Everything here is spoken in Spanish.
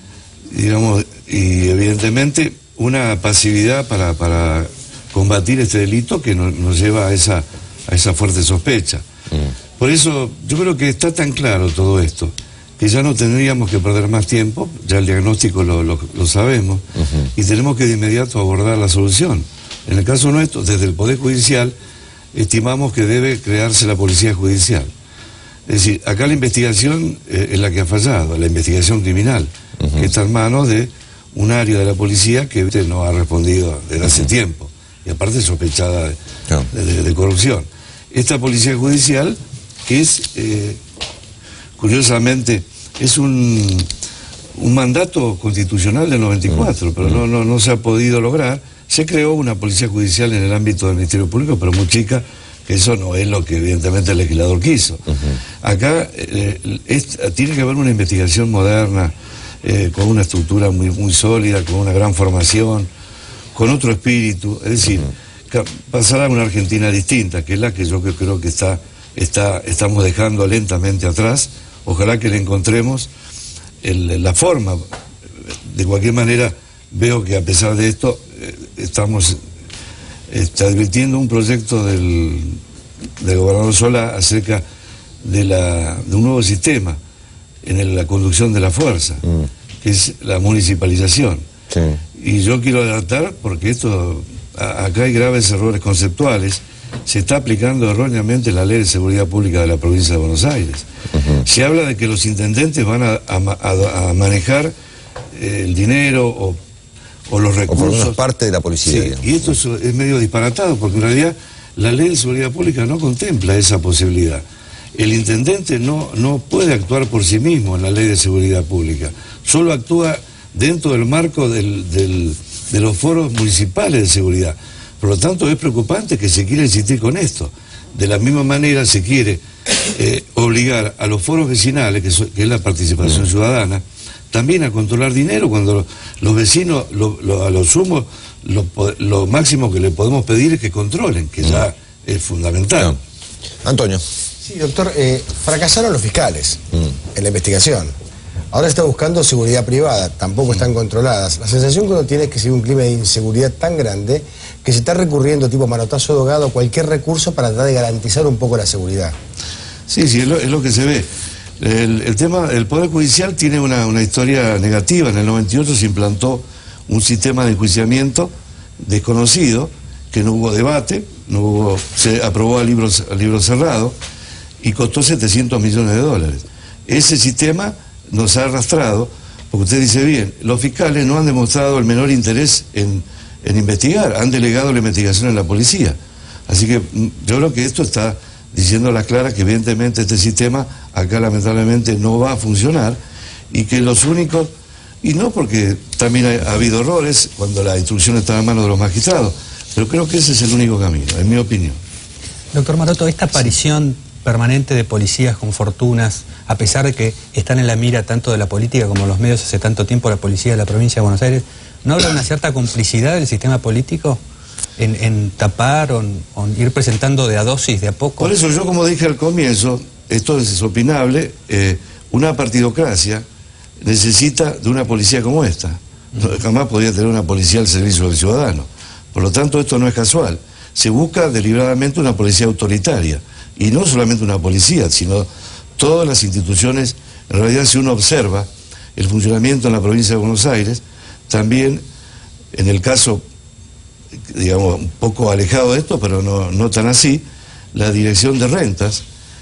digamos, y evidentemente una pasividad para, combatir este delito que nos, lleva a esa, a esa fuerte sospecha. Mm. Por eso yo creo que está tan claro todo esto, que ya no tendríamos que perder más tiempo, ya el diagnóstico lo, lo- lo sabemos, y tenemos que de inmediato abordar la solución. En el caso nuestro, desde el Poder Judicial, estimamos que debe crearse la Policía Judicial. Es decir, acá la investigación eh, es la que ha fallado, la investigación criminal, que está en manos de un área de la policía que ¿viste? no ha respondido desde hace tiempo, y aparte sospechada de- de corrupción. Esta Policía Judicial, que es, eh, curiosamente, es un, un mandato constitucional del 94, pero no, no, no se ha podido lograr. Se creó una Policía Judicial en el ámbito del Ministerio Público, pero muy chica, que eso no es lo que evidentemente el legislador quiso. Acá eh, es- tiene que haber una investigación moderna, eh, con una estructura muy, muy sólida, con una gran formación, con otro espíritu, es decir, ca- pasar a una Argentina distinta, que es la que yo creo que está, está, estamos dejando lentamente atrás. Ojalá que le encontremos el- la forma. De cualquier manera, veo que a pesar de esto, estamos este, advirtiendo un proyecto del, del gobernador Sola acerca de, la, de un nuevo sistema en la conducción de la fuerza, que es la municipalización. Sí. Y yo quiero adelantar, porque esto, a- acá hay graves errores conceptuales, se está aplicando erróneamente la ley de seguridad pública de la provincia de Buenos Aires. Se habla de que los intendentes van a, a ma- a- a manejar eh, el dinero o, o los O por recursos. menos parte de la policía. Sí, y esto es, es medio disparatado, porque en realidad la ley de seguridad pública no contempla esa posibilidad. El intendente no, no puede actuar por sí mismo en la ley de seguridad pública, solo actúa dentro del marco del- del- de los foros municipales de seguridad. Por lo tanto, es preocupante que se quiera insistir con esto. De la misma manera se quiere eh, obligar a los foros vecinales, que, so- que es la participación ciudadana, también a controlar dinero cuando lo- los vecinos, lo- lo- a lo sumo, lo, lo máximo que le podemos pedir es que controlen, que ya es fundamental. Antonio. Sí, doctor, eh, fracasaron los fiscales en la investigación. Ahora está buscando seguridad privada, tampoco están controladas. La sensación que uno tiene es que si hay un clima de inseguridad tan grande que se está recurriendo tipo manotazo de ahogado a cualquier recurso para tratar de garantizar un poco la seguridad. Sí, sí, es lo, es lo que se ve. El, tema, el Poder Judicial tiene una, una historia negativa. En el 98 se implantó un sistema de enjuiciamiento desconocido, que no hubo debate, no hubo, se aprobó a libro, a cerrado y costó 700 millones de dólares. Ese sistema nos ha arrastrado, porque usted dice bien, los fiscales no han demostrado el menor interés en, en investigar, han delegado la investigación en la policía. Así que mm, yo creo que esto está diciendo a la clara que evidentemente este sistema acá lamentablemente no va a funcionar y que los únicos, y no porque también ha, ha habido errores cuando la instrucción está en manos de los magistrados, pero creo que ese es el único camino, en mi opinión. Doctor Maroto, esta aparición permanente de policías con fortunas, a pesar de que están en la mira tanto de la política como los medios hace tanto tiempo, la policía de la provincia de Buenos Aires, ¿no habla de una cierta complicidad del sistema político en, tapar o en, ir presentando de a dosis, de a poco? Por eso yo, como dije al comienzo, esto es opinable, eh, una partidocracia necesita de una policía como esta. Jamás podría tener una policía al servicio del ciudadano. Por lo tanto, esto no es casual. Se busca deliberadamente una policía autoritaria. Y no solamente una policía, sino todas las instituciones. En realidad, si uno observa el funcionamiento en la provincia de Buenos Aires, también en el caso digamos, un poco alejado de esto, pero no, no tan así, la Dirección de Rentas,